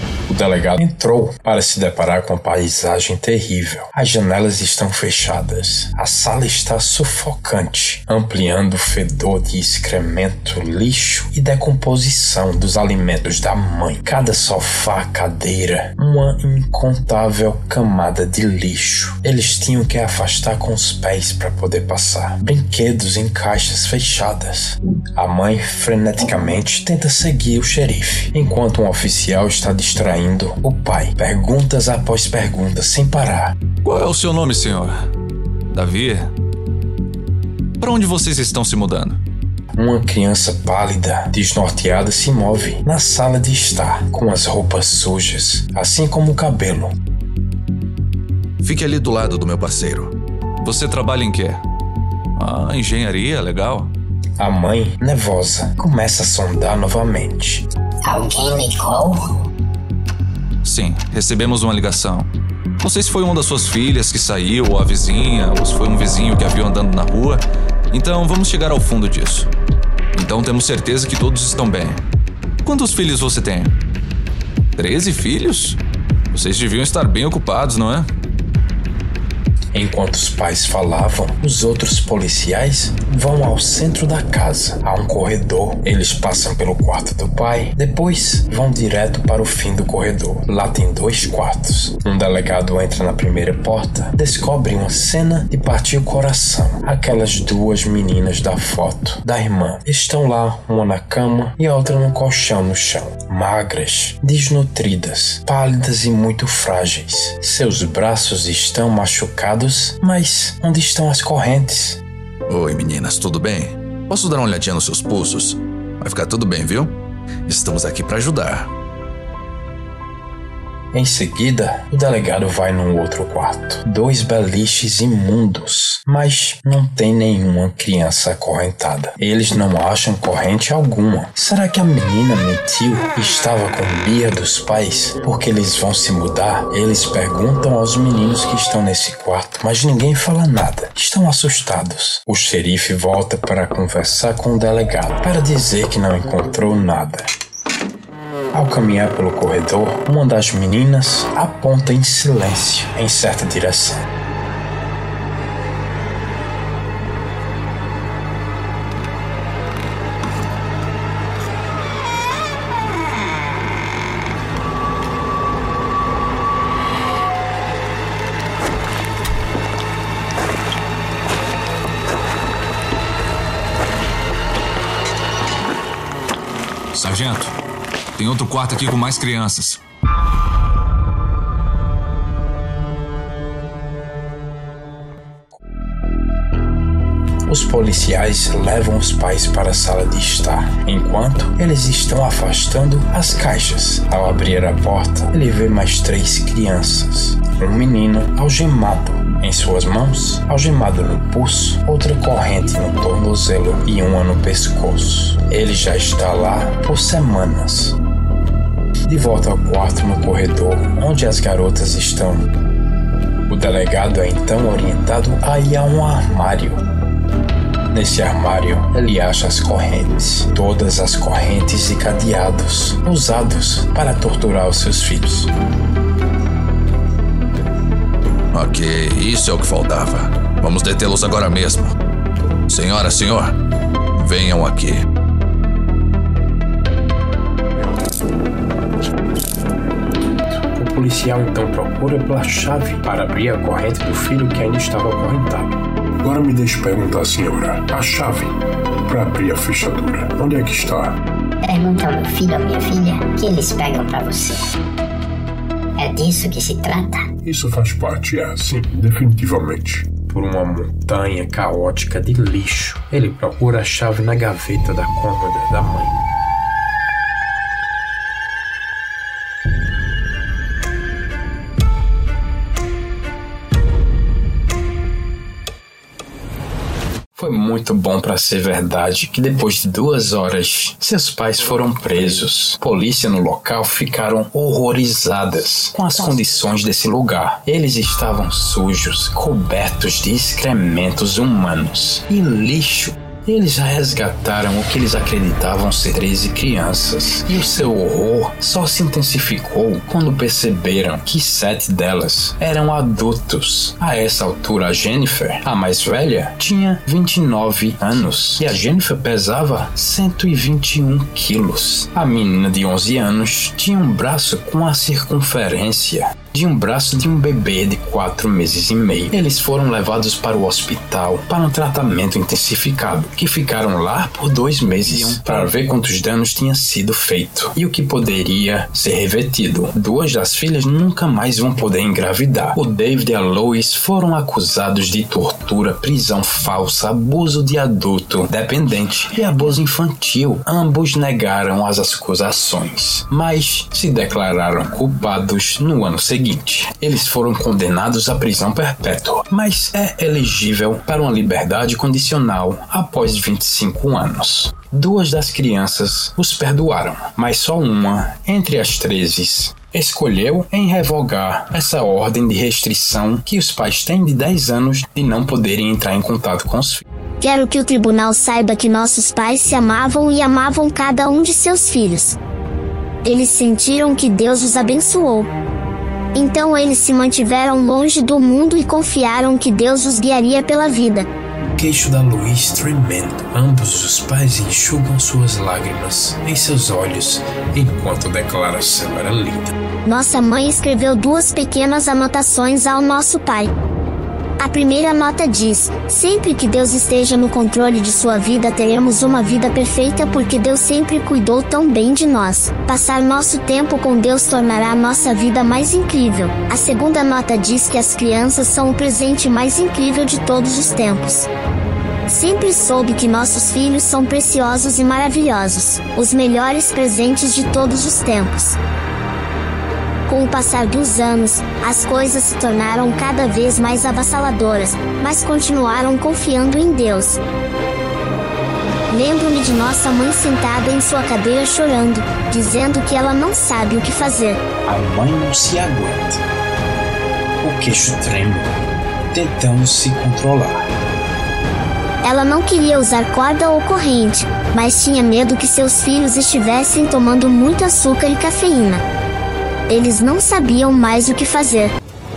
O delegado entrou para se deparar com a paisagem terrível. As janelas estão fechadas. A sala está sufocante, ampliando o fedor de excremento, lixo e decomposição dos alimentos da mãe. Cada sofá, cadeira, uma incontável camada de lixo. Eles tinham que afastar com os pés para poder passar. Brinquedos em caixas fechadas. A mãe freneticamente tenta seguir o xerife, enquanto um oficial está distraindo o pai. Perguntas após perguntas sem parar. Qual é o seu nome, senhor? Davi? Para onde vocês estão se mudando? Uma criança pálida, desnorteada, se move na sala de estar, com as roupas sujas, assim como o cabelo. Fique ali do lado do meu parceiro. Você trabalha em quê? Ah, engenharia, legal. A mãe, nervosa, começa a sondar novamente. Alguém ligou? Sim, recebemos uma ligação. Não sei se foi uma das suas filhas que saiu, ou a vizinha, ou se foi um vizinho que a viu andando na rua. Então vamos chegar ao fundo disso. Então temos certeza que todos estão bem. Quantos filhos você tem? Treze filhos? Vocês deviam estar bem ocupados, não é? Enquanto os pais falavam, os outros policiais vão ao centro da casa. Há um corredor. Eles passam pelo quarto do pai, depois vão direto para o fim do corredor. Lá tem dois quartos. Um delegado entra na primeira porta, descobre uma cena de partir o coração. Aquelas duas meninas da foto da irmã estão lá, uma na cama e a outra no colchão no chão. Magras, desnutridas, pálidas e muito frágeis. Seus braços estão machucados mas onde estão as correntes? Oi, meninas, tudo bem? Posso dar uma olhadinha nos seus pulsos? Vai ficar tudo bem, viu? Estamos aqui para ajudar. Em seguida, o delegado vai num outro quarto. Dois beliches imundos, mas não tem nenhuma criança acorrentada. Eles não acham corrente alguma. Será que a menina mentiu e estava com Bia dos pais porque eles vão se mudar? Eles perguntam aos meninos que estão nesse quarto, mas ninguém fala nada. Estão assustados. O xerife volta para conversar com o delegado para dizer que não encontrou nada. Ao caminhar pelo corredor, uma das meninas aponta em silêncio em certa direção. Tem outro quarto aqui com mais crianças. Os policiais levam os pais para a sala de estar, enquanto eles estão afastando as caixas. Ao abrir a porta, ele vê mais três crianças. Um menino algemado em suas mãos, algemado no pulso, outra corrente no tornozelo e uma no pescoço. Ele já está lá por semanas. De volta ao quarto no corredor, onde as garotas estão. O delegado é então orientado a ir a um armário Nesse armário, ele acha as correntes, todas as correntes e cadeados usados para torturar os seus filhos. Ok, isso é o que faltava. Vamos detê-los agora mesmo. Senhora, senhor, venham aqui. Policial então procura pela chave para abrir a corrente do filho que ainda estava acorrentado. Agora me deixe perguntar, senhora. A chave para abrir a fechadura, onde é que está? Pergunta ao meu filho ou minha filha que eles pegam para você. É disso que se trata? Isso faz parte, é, sim, definitivamente. Por uma montanha caótica de lixo, ele procura a chave na gaveta da cômoda da mãe. Foi muito bom para ser verdade que depois de duas horas, seus pais foram presos. Polícia no local ficaram horrorizadas com as condições desse lugar. Eles estavam sujos, cobertos de excrementos humanos e lixo Eles resgataram o que eles acreditavam ser 13 crianças, e o seu horror só se intensificou quando perceberam que sete delas eram adultos. A essa altura, a Jennifer, a mais velha, tinha 29 anos e a Jennifer pesava 121 quilos. A menina de 11 anos tinha um braço com a circunferência de um braço de um bebê de quatro meses e meio. Eles foram levados para o hospital para um tratamento intensificado, que ficaram lá por dois meses para ver quantos danos tinha sido feito e o que poderia ser revertido. Duas das filhas nunca mais vão poder engravidar. O David e a Lois foram acusados de tortura, prisão falsa, abuso de adulto dependente e abuso infantil. Ambos negaram as acusações, mas se declararam culpados no ano seguinte eles foram condenados à prisão perpétua, mas é elegível para uma liberdade condicional após 25 anos. Duas das crianças os perdoaram, mas só uma, entre as 13, escolheu em revogar essa ordem de restrição que os pais têm de 10 anos de não poderem entrar em contato com os filhos. Quero que o tribunal saiba que nossos pais se amavam e amavam cada um de seus filhos. Eles sentiram que Deus os abençoou. Então eles se mantiveram longe do mundo e confiaram que Deus os guiaria pela vida. Queixo da Luiz tremendo. Ambos os pais enxugam suas lágrimas em seus olhos enquanto a declaração era lida. Nossa mãe escreveu duas pequenas anotações ao nosso pai. A primeira nota diz: Sempre que Deus esteja no controle de sua vida, teremos uma vida perfeita porque Deus sempre cuidou tão bem de nós. Passar nosso tempo com Deus tornará nossa vida mais incrível. A segunda nota diz que as crianças são o presente mais incrível de todos os tempos. Sempre soube que nossos filhos são preciosos e maravilhosos, os melhores presentes de todos os tempos. Com o passar dos anos, as coisas se tornaram cada vez mais avassaladoras, mas continuaram confiando em Deus. Lembro-me de nossa mãe sentada em sua cadeira chorando, dizendo que ela não sabe o que fazer. A mãe não se aguenta. O queixo treme, tentando se controlar. Ela não queria usar corda ou corrente, mas tinha medo que seus filhos estivessem tomando muito açúcar e cafeína. Eles não sabiam mais o que fazer.